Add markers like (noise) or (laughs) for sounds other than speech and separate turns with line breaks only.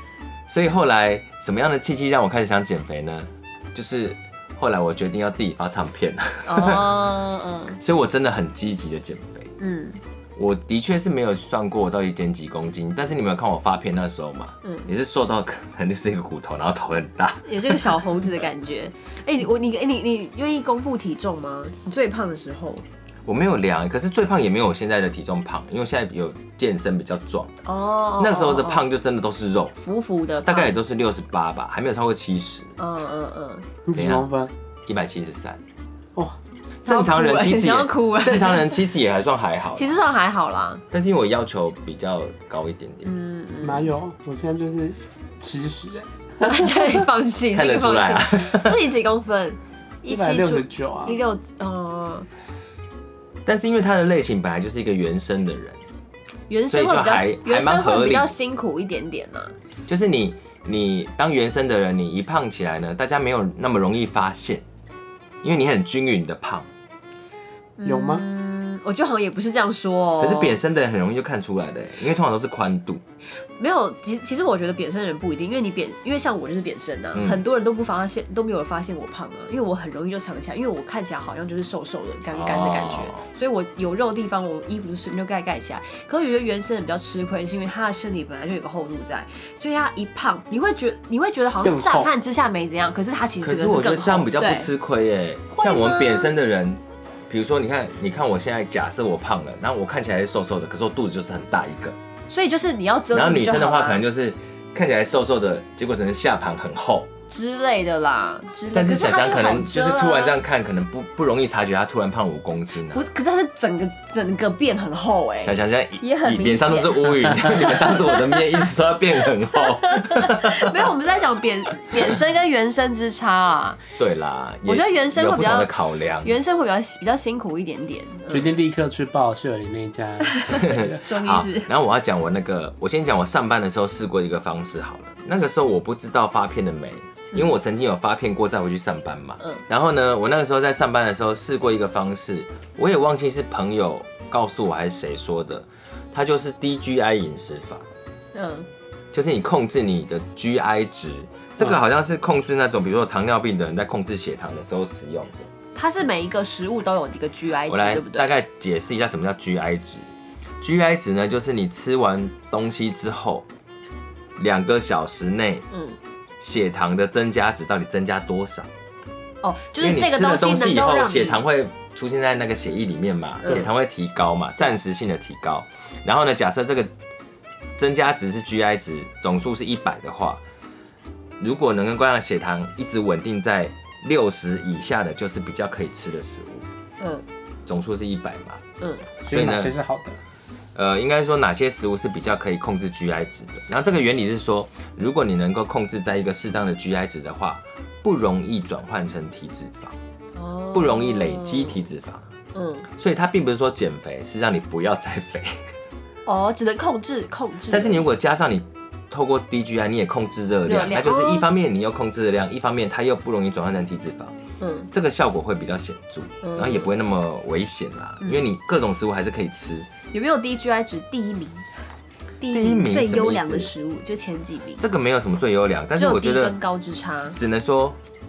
所以后来什么样的契机让我开始想减肥呢？就是后来我决定要自己发唱片了， (laughs)
哦，嗯
所以我真的很积极的减肥。
嗯
我的确是没有算过我到底减几公斤，但是你们有看我发片那时候嘛，
嗯
也是瘦到可能就是一个骨头，然后头很大。
嗯，有这个小猴子的感觉。哎、你我你哎你你愿意公布体重吗？你最胖的时候
我没有量，可是最胖也没有我现在的体重胖，因为我现在有健身比较壮，
哦，
那个时候的
哦，
胖就真的都是肉，
浮浮的胖，
大概也都是六十八吧，还没有超过七十。
嗯嗯嗯，
你几
怎样
公分？
一百七十三。
哇，
正常人其实
想要哭啊
也正常人其实也还算还好，
其实上还好啦。
但是因为我要求比较高一点点，
嗯嗯，
哪有？我现在就是七十，
对，放弃，
看
这
得
个
出
放
来啊
弃。那你几公分？一
一百
七
六
出
十九啊
一，六，嗯，
(laughs) 但是因为他的类型本来就是一个原生的人，
原生
所
会
以就
比较
还
原
还
生
蛮合理
会比较辛苦一点点呢。
就是你你当原生的人，你一胖起来呢，大家没有那么容易发现，因为你很均匀的胖，
有吗？
嗯，我觉得好像也不是这样说哦。
可是扁身的人很容易就看出来的，因为通常都是宽度，
没有，其其实我觉得扁身的人不一定，因为你扁，因为像我就是扁身呐、
嗯
很多人都不发现，都没有发现我胖啊，因为我很容易就藏起来，因为我看起来好像就是瘦瘦的、干干的感觉，
哦
所以我有肉的地方，我衣服就随便就盖盖起来。可我觉得原生人比较吃亏，是因为他的身体本来就有一个厚度在，所以他一胖，你会觉你会觉得好像
更
乍
厚
看之下没怎样，可是他其实
可
整个
是我
更
觉得这样
厚
比较不
对
吃亏耶，
吗
像我们扁身的人。比如说，你看，你看我现在假设我胖了，然后我看起来瘦瘦的，可是我肚子就是很大一个，
所以就是你要遮住就好
然后
啦，
女生的话，可能就是看起来瘦瘦的，结果可能下盘很厚，
之类的啦，之类的。
但是
可
想
他
想可能
好
就
遮
是突然
啊，
这样看，可能不不容易察觉她突然胖五公斤啊
不。是，可是他是整个整个变很厚哎、
想想现在
也很
以
明
脸上都是乌云，你们当着我的面一直说要变很
(laughs)
厚。
没有，我们在讲扁扁身跟原生之差啊，
对啦，也
我觉得原生
有
会
不
比较
同的考量。啊
原生会比较比较辛苦一点点。
决定立刻去报社里那一家。
中医
好
是不是？
然后我要讲我那个，我先讲我上班的时候试过一个方式好了。那个时候我不知道发片的美，因为我曾经有发片过再回去上班嘛。
嗯
然后呢，我那个时候在上班的时候试过一个方式，我也忘记是朋友告诉我还是谁说的，它就是 DGI 饮食法，
嗯，
就是你控制你的 GI 值。这个好像是控制那种，比如说糖尿病的人在控制血糖的时候使用的。
它是每一个食物都有一个 GI
我
值，
来
对不
大
对？
概解释一下什么叫 GI 值。GI 值呢，就是你吃完东西之后两个小时内
嗯，
血糖的增加值到底增加多少？
哦，就
因
是
为你
这个
吃了东
西
西以
能够
后，
让
血
你
糖会出现在那个血液里面嘛，
嗯
血糖会提高嘛，暂时性的提高。然后呢，假设这个增加值是 GI 值，总数是一百的话，如果能够让血糖一直稳定在六十以下的，就是比较可以吃的食物。
嗯
总数是一百嘛，
嗯，
所以哪些是好的？
呃，应该说哪些食物是比较可以控制 GI 值的。然后这个原理是说，如果你能够控制在一个适当的 GI 值的话，不容易转换成体脂肪，
哦，
不容易累积体脂肪。
嗯，
所以它并不是说减肥是让你不要再
(laughs)
肥，
哦，只能控制控制。
但是你如果加上你透过 DGI 你也控制热
热
量，那
量
就是一
哦
方面你又控制热量，一方面它又不容易转换成体脂肪，
嗯
这个效果会比较显著，
嗯
然后也不会那么危险啦，因为你各种食物还是可以吃。
有没有 DGI 值第一名？第
第一名
最
什么
优
意
良的
思
食物就前几名，
这个没有什么最优良，但
只
是
有
我
低
觉得
跟高之差。
只能说